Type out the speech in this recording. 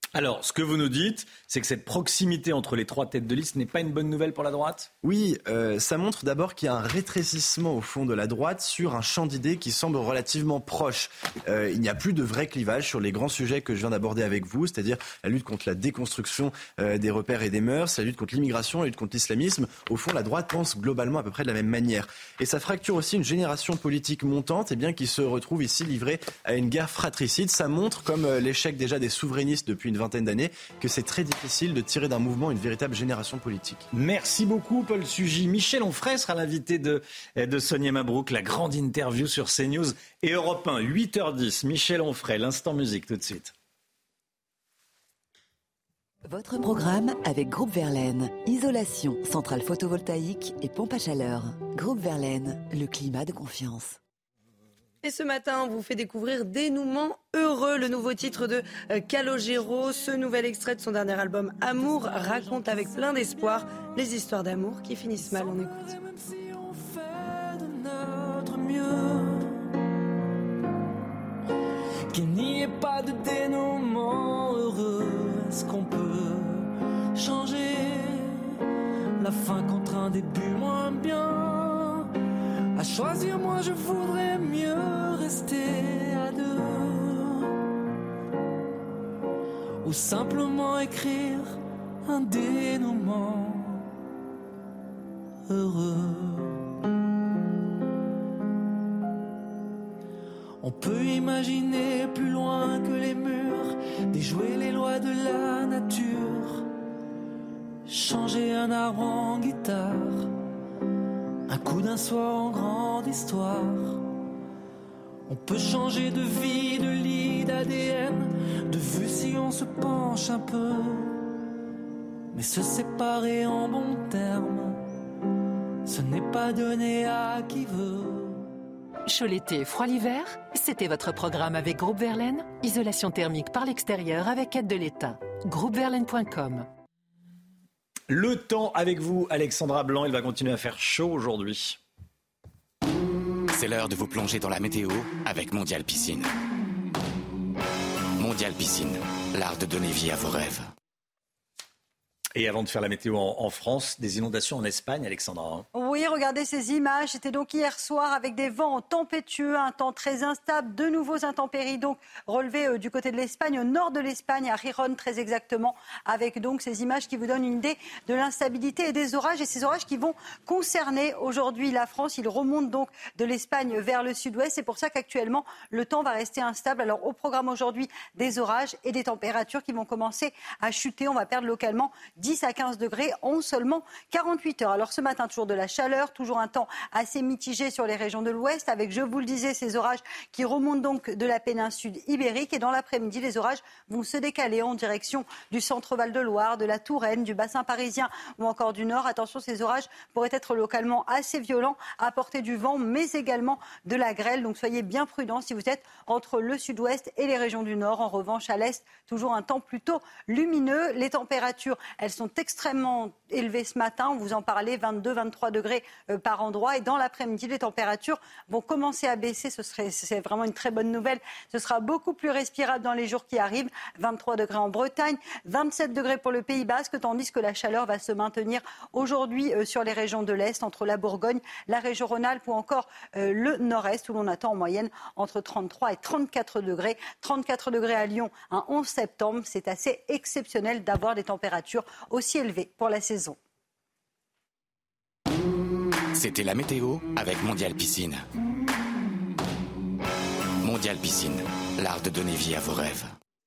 Alors, ce que vous nous dites, c'est que cette proximité entre les trois têtes de liste n'est pas une bonne nouvelle pour la droite? Oui, euh, ça montre d'abord qu'il y a un rétrécissement au fond de la droite sur un champ d'idées qui semble relativement proche. Euh, il n'y a plus de vrai clivage sur les grands sujets que je viens d'aborder avec vous, c'est-à-dire la lutte contre la déconstruction euh, des repères et des mœurs, la lutte contre l'immigration, la lutte contre l'islamisme. Au fond, la droite pense globalement à peu près de la même manière. Et ça fracture aussi une génération politique montante eh bien, qui se retrouve ici livrée à une guerre fratricide. Ça montre, comme l'échec déjà des souverainistes depuis une vingtaine d'années que c'est très difficile de tirer d'un mouvement une véritable génération politique. Merci beaucoup Paul Sugy. Michel Onfray sera l'invité de, de Sonia Mabrouk, la grande interview sur CNews et Europe 1, 8h10. Michel Onfray, l'instant musique tout de suite. Votre programme avec Groupe Verlaine. Isolation, centrale photovoltaïque et pompe à chaleur. Groupe Verlaine, le climat de confiance. Et ce matin, on vous fait découvrir Dénouement heureux, le nouveau titre de euh, Calogero. Ce nouvel extrait de son dernier album Amour raconte avec plein d'espoir les histoires d'amour qui finissent mal. On écoute. Qu'il n'y ait pas de dénouement heureux, est-ce qu'on peut changer la fin contre un début moins bien? Choisir, moi je voudrais mieux rester à deux. ou simplement écrire un dénouement heureux. On peut imaginer plus loin que les murs, déjouer les lois de la nature, changer un arbre en guitare, un coup d'un soir en grande histoire. On peut changer de vie, de lit, d'ADN, de vue si on se penche un peu, mais se séparer en bons termes, ce n'est pas donné à qui veut. Chaud l'été, froid l'hiver, c'était votre programme avec Groupe Verlaine. Isolation thermique par l'extérieur avec aide de l'État. Groupeverlaine.com. Le temps avec vous, Alexandra Blanc. Il va continuer à faire chaud aujourd'hui. C'est l'heure de vous plonger dans la météo avec Mondial Piscine. Mondial Piscine, l'art de donner vie à vos rêves. Et avant de faire la météo en, France, des inondations en Espagne, Alexandra. Oui, regardez ces images. C'était donc hier soir avec des vents tempétueux, un temps très instable, de nouveaux intempéries donc relevés euh, du côté de l'Espagne, au nord de l'Espagne, à Riron très exactement, avec donc ces images qui vous donnent une idée de l'instabilité et des orages. Et ces orages qui vont concerner aujourd'hui la France. Ils remontent donc de l'Espagne vers le sud-ouest. C'est pour ça qu'actuellement, le temps va rester instable. Alors au programme aujourd'hui, des orages et des températures qui vont commencer à chuter. On va perdre localement 10 à 15 degrés en seulement 48 heures. Alors ce matin, toujours de la chaleur, toujours un temps assez mitigé sur les régions de l'ouest, avec, je vous le disais, ces orages qui remontent donc de la péninsule ibérique. Et dans l'après-midi, les orages vont se décaler en direction du centre-val de Loire, de la Touraine, du bassin parisien ou encore du nord. Attention, ces orages pourraient être localement assez violents, apporter du vent, mais également de la grêle. Donc soyez bien prudents si vous êtes entre le sud-ouest et les régions du nord. En revanche, à l'est, toujours un temps plutôt lumineux. Les températures, elles sont extrêmement élevées ce matin. On vous en parlait, 22, 23 degrés euh, par endroit. Et dans l'après-midi, les températures vont commencer à baisser. Ce serait, c'est vraiment une très bonne nouvelle. Ce sera beaucoup plus respirable dans les jours qui arrivent. 23 degrés en Bretagne, 27 degrés pour le Pays Basque, tandis que la chaleur va se maintenir aujourd'hui euh, sur les régions de l'Est, entre la Bourgogne, la région Rhône-Alpes ou encore euh, le Nord-Est, où l'on attend en moyenne entre 33 et 34 degrés. 34 degrés à Lyon un 11 septembre. C'est assez exceptionnel d'avoir des températures aussi élevées pour la saison. C'était la météo avec Mondial Piscine. Mondial Piscine, l'art de donner vie à vos rêves.